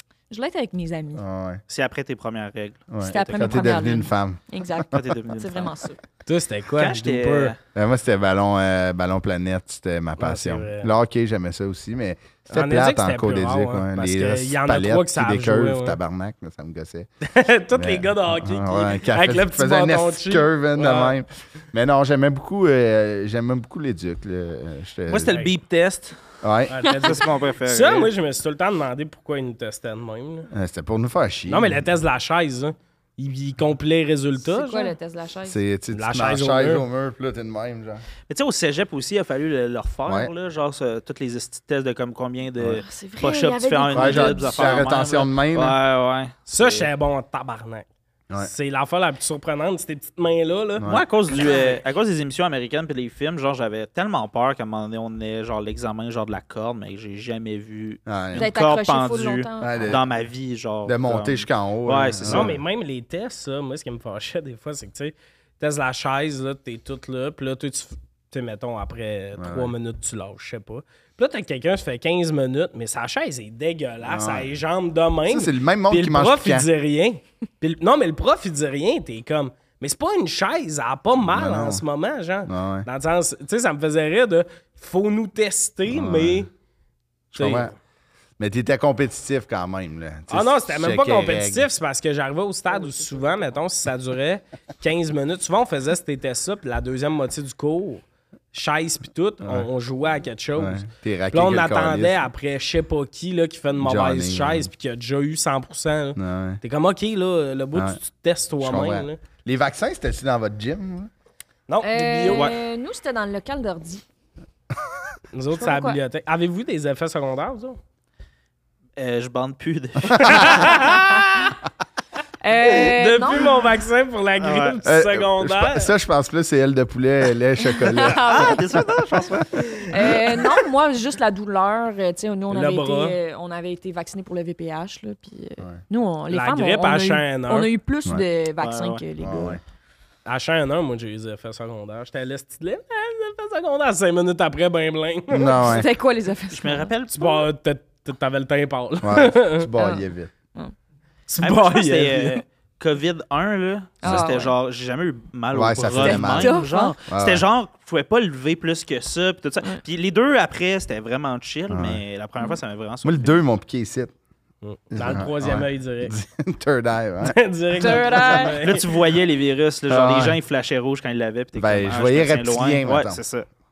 Je l'ai été avec mes amis. Ah ouais, C'est après tes premières règles. ouais. C'était après mes Quand t'es premières devenue une lunes. femme. Exact. Quand t'es devenu une C'est femme. vraiment ça. Toi, c'était quoi? Quand le j'étais. Dooper? Euh, moi, c'était ballon, euh, ballon planète, c'était ma passion. c'est vrai. Là, ok, j'aimais ça aussi, mais c'était En Édic, plate c'était en cours plus d'éduc. rare, Ouais, hein, parce les que restes y en a palettes trois que ça qui a décurvent, joué, ouais. tabarnak, là, ça me gossait. Tous Mais- les gars de hockey Ah, qui- ouais, qui a avec fait- le petit faisait une bâton de esti chi. curve, hein, de Ouais. même. Mais non, j'aimais beaucoup, euh, j'aimais beaucoup l'éduc. là. Euh, j'étais- Moi, c'était le beep test. Ouais. Ouais, le Ça, test- c'est mon préféré. Ça, moi, je me suis tout le temps demandé pourquoi ils nous testaient de même. là. Euh, C'était pour nous faire chier. Mm. Non, mais le test de la chaise, hein. il, il complet résultat. C'est quoi genre. le test de la chaise? C'est tu sais, tu te mets La la chaise chaise au mur. au mur, puis là, t'es de même, genre. Mais tu sais, au cégep aussi, il a fallu le, le refaire, Ouais. là, genre, ce- toutes les esti de tests de comme combien de Ah, C'est vrai. il y push-ups tu avait fais en des- une Ouais, genre, minute, des tu fais affaires la de même, rétention de main, là. Ouais, ouais. Ça, j'étais bon en tabarnak. Ouais. C'est l'affaire la plus surprenante, ces petites mains-là. Là. Moi, à cause, du, euh, à cause des émissions américaines puis des films, genre, j'avais tellement peur qu'à un moment donné, on ait genre l'examen genre de la corde, mais j'ai jamais vu Ouais. D'être corps accroché full pendu. longtemps. Ouais, de- dans ma vie, genre. De monter comme- jusqu'en haut. hein. Ouais, là. c'est ça. Non, mais même les tests, ça, moi, ce qui me fâchait des fois, c'est que, tu sais, test de la chaise, là, t'es toute là, puis là, toi, tu, f- tu sais, mettons, après trois minutes, tu lâches, je sais pas. Puis là, t'as quelqu'un qui fait 15 minutes, mais sa chaise est dégueulasse, elle a les jambes de même. Ça, c'est le même monde Puis qui le mange prof, il piquant. dit rien. Puis le- Non, mais le prof, il dit rien, t'es comme... Mais c'est pas une chaise, elle a pas mal Non, non. en ce moment, genre. Ouais, ouais. Dans le sens, tu sais, ça me faisait rire de faut nous tester, mais. Je comprends. Mais t'étais compétitif quand même, là. Tu sais, Ah non, tu c'était même pas checkais les compétitif, c'est parce que j'arrivais au stade où souvent, mettons, si ça durait 15 minutes, souvent on faisait ces tests-là, puis la deuxième moitié du cours, chaise puis tout, on, on jouait à quelque chose. Ouais. T'es raqué Puis là, on que le attendait calice. après je sais pas qui là, qui fait une mauvaise Johnny, chaise puis qui a déjà eu 100%. là. Ouais, ouais. T'es comme, OK, là, le bout, Ouais. tu, tu te testes Je toi-même. comprends. là. Les vaccins, c'était-tu dans votre gym? là? Non, Euh, des bio. Nous, c'était dans le local d'ordi. Nous autres, sais c'est la pourquoi. bibliothèque. Avez-vous des effets secondaires, vous autres? Euh, je bande plus de. Euh, non. Depuis mon vaccin pour la Ah ouais. grippe du Euh, secondaire. je pe- ça, je pense plus c'est aile de poulet, lait, chocolat. ah, t'es sûr? Non, je pense pas. Euh, non, moi, juste la douleur. euh, tu sais, nous, on Le avait, été, bras. euh, on avait été vaccinés pour le VPH. Là, puis, euh, Ouais. Nous, on, les La femmes, on- grippe on, a eu, H1N1. on a eu plus de Ouais, vaccins ouais. que les Ouais, Ah gars. ouais. À chaîne 1, moi, j'ai eu des effets secondaires. J'étais à l'est de l'île, ah, les effets secondaires. Cinq minutes après, ben bling. Non, Ah ouais. C'était quoi les effets? Je me rappelle, tu tu bois- t'a- t'a- t'avais le teint pâle. Ouais, tu baillais vite. Tu Hey, moi, Ah, je pense que baillais. hein. c'était, euh, COVID-1, là. Ça, Ah, c'était ouais. genre, j'ai jamais eu mal Ouais, au ça bras faisait de mal. même, Tough, genre. hein? c'était Ouais, ouais. genre, je pouvais pas lever plus que ça, puis tout ça. Puis les deux, après, c'était vraiment chill, Ah mais la première fois, ça m'a vraiment Moi, le 2 m'ont piqué ici. Mm. Dans le troisième Ouais. œil direct. Third eye, ouais. direct. dans le troisième œil. Là, tu voyais les virus, là, genre Ah, les ouais. gens ils flashaient rouge quand ils l'avaient. puis t'es Ben, comme, je ah, voyais me tiens loin. reptilien, Ouais, mettons. c'est ça.